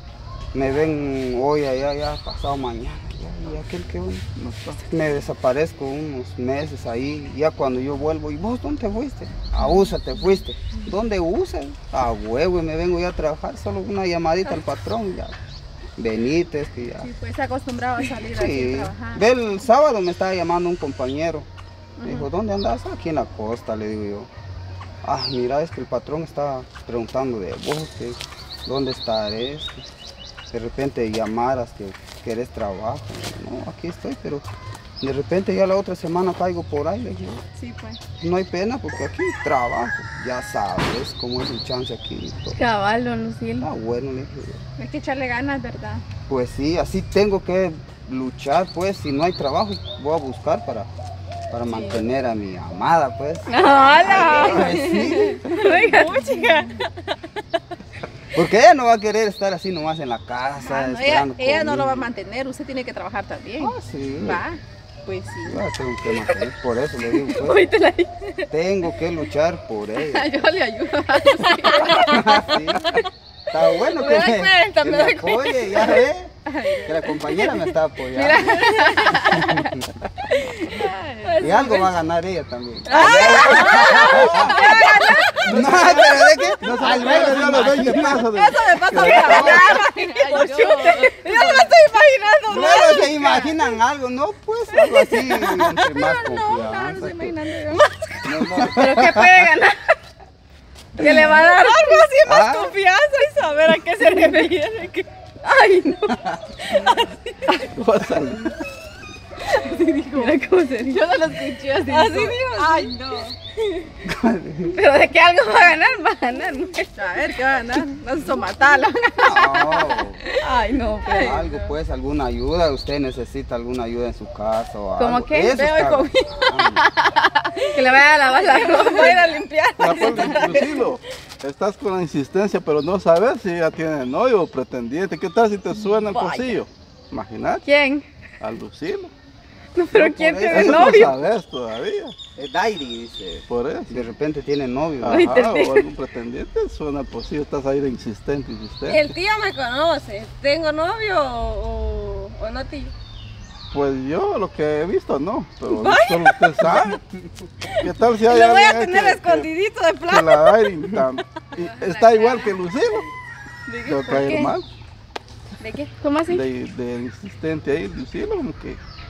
me ven hoy, allá, ya, pasado mañana, ya, y aquel que uno, me desaparezco unos meses ahí, ya cuando yo vuelvo, ¿y vos dónde te fuiste? A USA te fuiste. ¿Dónde USA? A huevo, y me vengo ya a trabajar, solo una llamadita al patrón, ya. Benítez, que ya. Sí, pues se acostumbrado a salir Sí. a trabajar. Ve, el sábado me estaba llamando un compañero. Me dijo, ¿dónde andas? Aquí en la costa, le digo yo. Ah, mira, es que el patrón está preguntando de vos, que dónde estarés, que de repente llamaras que querés trabajo. No, aquí estoy, pero de repente ya la otra semana caigo por ahí. Le dije, Sí, pues. no hay pena porque aquí trabajo. Ya sabes cómo es el chance aquí. y todo. Cabal, don Lucilo. Ah, bueno, le dije, Hay que echarle ganas, ¿verdad? pues sí, así tengo que luchar, pues, si no hay trabajo, voy a buscar para, para mantener a mi amada, pues. ¡Hola! Pues sí, Oiga, porque ella no va a querer estar así nomás en la casa, Ah, no, ella, ella no lo va a mantener, usted tiene que trabajar también. Ah, sí. Va, pues sí. Yo tengo que mantener, por eso le digo, pues, tengo que luchar por ella. Yo le ayudo. Sí. Está bueno que Me cuenta, que me me apoye, ya ve. Que la compañera me está apoyando. y algo va a ganar ella también. no, pero de que No al menos puede los 20 pesos de- Eso me pasa a mí. Yo no me estoy imaginando. Claro, se imaginan algo, no, pues algo así, entre más No, no, confianza. no, estoy que- imaginando yo. no, no. ¿Pero qué puede ganar? ¿Qué le va a dar? Algo así más Ah. confianza y saber a qué se refiere. que- Ay, no. Cosa. Mira cómo se dice. Yo no lo escuché así. Así digo. Ay, no. Pero de que algo va a ganar, va a ganar. ¿no? A ver, ¿qué va a ganar? No se matalo. No, Ay, no, pero. algo pues, alguna ayuda, usted necesita alguna ayuda en su casa o ¿Cómo algo. qué? Eso Veo está y. Que le vaya a lavar la ropa. Voy a ir a limpiar. Lucilo, estás con la insistencia, pero no sabes si ella tiene novio o pretendiente. ¿Qué tal si te suena el cosillo? Imagínate, ¿Quién? a Lucilo. Pero No, ¿quién por tiene Eso novio? no sabes todavía, Es Dairi, dice. por eso. De repente tiene novio. Ajá, te o algún pretendiente suena el cosillo, estás ahí de insistente, insistente. El tío me conoce. ¿Tengo novio o, o no tío? Pues yo lo que he visto no, pero solo usted sabe. ¿Qué tal si hay Lo voy a alguien tener que- que- escondidito de que plata. la Dairi tam- y está igual que Lucilo? Te va a caer qué? mal. ¿De qué? ¿Cómo así? de, de insistente ahí, Lucilo, como que